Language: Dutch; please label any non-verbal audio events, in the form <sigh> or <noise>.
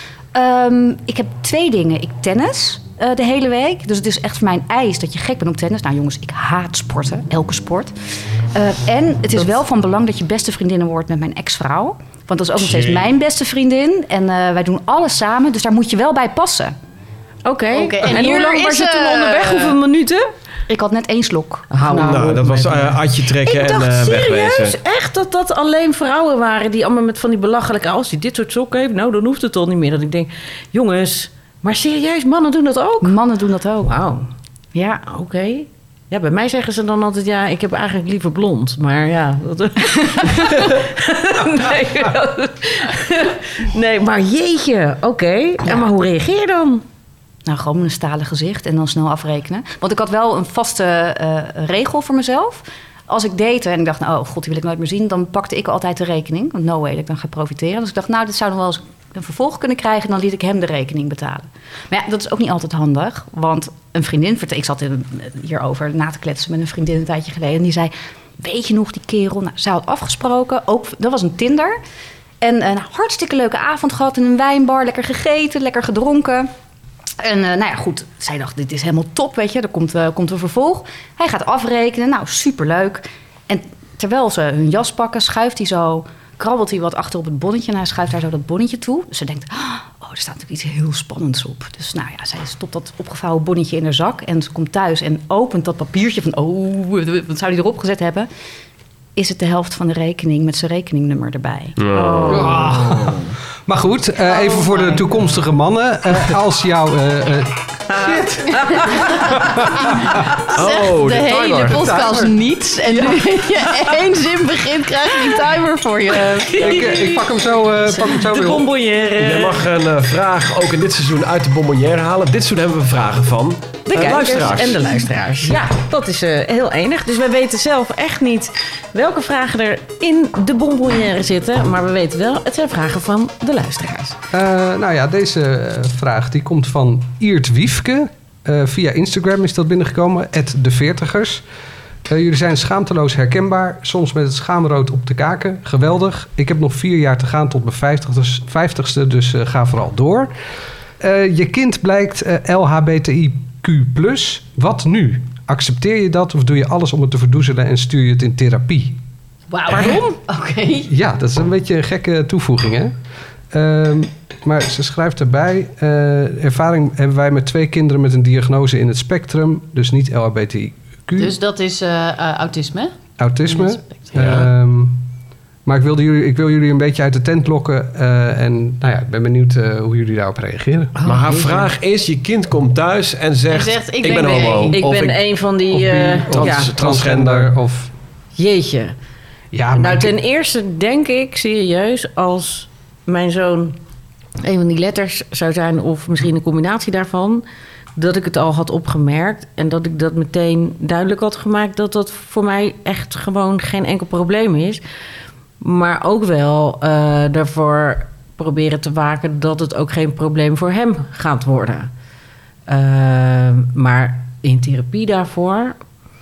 ehm, ik heb twee dingen. Ik tennis eh, de hele week. Dus het is echt voor mijn eis dat je gek bent op tennis. Nou jongens, ik haat sporten. Elke sport. Eh, en het is wel van belang dat je beste vriendinnen wordt met mijn ex-vrouw. Want dat is ook nog steeds mijn beste vriendin. En eh, wij doen alles samen. Dus daar moet je wel bij passen. Oké. Oké, En, en hoe hier lang was is, je toen eh, onderweg? Hoeveel minuten? Ik had net één slok. Hou Nou, dat was eh, atje trekken Ik en dacht eh, wegwezen. serieus echt dat dat alleen vrouwen waren die allemaal met van die belachelijke... als die dit soort sokken heeft, nou dan hoeft het al niet meer. Dat ik denk, jongens, maar serieus, mannen doen dat ook? Mannen doen dat ook. Oh, Wauw. Ja, Ah, oké. Ja, bij mij zeggen ze dan altijd, ja, ik heb eigenlijk liever blond. Maar ja, dat... <laughs> nee, <laughs> dat- nee, maar jeetje, oké. En maar hoe reageer je dan? Nou, gewoon met een stalen gezicht en dan snel afrekenen. Want ik had wel een vaste eh, regel voor mezelf. Als ik date en ik dacht, nou, oh god, die wil ik nooit meer zien... dan pakte ik altijd de rekening. Want no way dat ik dan ga profiteren. Dus ik dacht, nou, dit zou nog wel eens een vervolg kunnen krijgen... en dan liet ik hem de rekening betalen. Maar ja, dat is ook niet altijd handig. Want een vriendin, vertel- ik zat in- hierover na te kletsen met een vriendin een tijdje geleden... en die zei, weet je nog, die kerel? Nou, zij had afgesproken, ook, dat was een Tinder... En een hartstikke leuke avond gehad in een wijnbar. Lekker gegeten, lekker gedronken. En eh, nou ja, goed, zij dacht, dit is helemaal top, weet je. Er komt, eh, komt een vervolg. Hij gaat afrekenen, nou, superleuk. En terwijl ze hun jas pakken, schuift hij zo... krabbelt hij wat achter op het bonnetje en hij schuift haar zo dat bonnetje toe. Dus ze denkt, oh, er staat natuurlijk iets heel spannends op. Dus nou ja, zij stopt dat opgevouwen bonnetje in haar zak... en ze komt thuis en opent dat papiertje van... oh, wat zou hij erop gezet hebben? Is het de helft van de rekening met zijn rekeningnummer erbij? Maar goed, eh, even voor de toekomstige mannen. Eh, als jouw... eh, eh, Oh, de hele timer. podcast niets. En nu <laughs> je één zin begint, krijg je die timer voor je. ik, ik pak hem zo, eh, pak hem zo weer op. Je mag een eh, vraag ook in dit seizoen uit de bonbonnière halen. Dit seizoen hebben we vragen van De eh, kijkers luisteraars. en de luisteraars. Ja, dat is eh, heel enig. Dus we weten zelf echt niet welke vragen er in de bonbonnière zitten. Maar we weten wel, het zijn vragen van de luisteraars. Eh, nou ja, deze eh, vraag die komt van Iert Wiefke. Eh, via Instagram is dat binnengekomen, de veertigers. Eh, jullie zijn schaamteloos herkenbaar, soms met het schaamrood op de kaken. Geweldig. Ik heb nog vier jaar te gaan tot mijn vijftigers- vijftigste, dus eh, ga vooral door. Eh, je kind blijkt eh, LHBTIQ+. Wat nu? Accepteer je dat of doe je alles om het te verdoezelen en stuur je het in therapie? <laughs> Wauw. Waarom? Oké. Ja, dat is een beetje een gekke toevoeging, hè? Ehm, maar ze schrijft erbij: eh, ervaring hebben wij met twee kinderen met een diagnose in het spectrum, dus niet LHBTQ, Dus dat is eh, eh, autisme. hè? autisme. Ja. Ehm, maar ik, wilde jullie, ik wil jullie een beetje uit de tent lokken eh, en nou ja, ik ben benieuwd eh, hoe jullie daarop reageren. maar haar vraag is, je kind komt thuis en zegt... zegt, ik ik, ben ben bi, homo. ik Of ben een van die, of bi, eh, trans- ja. transgender. Of... Jeetje. Ja, maar nou, ik- ten eerste denk ik serieus als mijn zoon een van die letters zou zijn, of misschien een combinatie daarvan, dat ik het al had opgemerkt en dat ik dat meteen duidelijk had gemaakt dat dat voor mij echt gewoon geen enkel probleem is. Maar ook wel eh, daarvoor proberen te waken dat het ook geen probleem voor hem gaat worden. Ehm, maar in therapie daarvoor,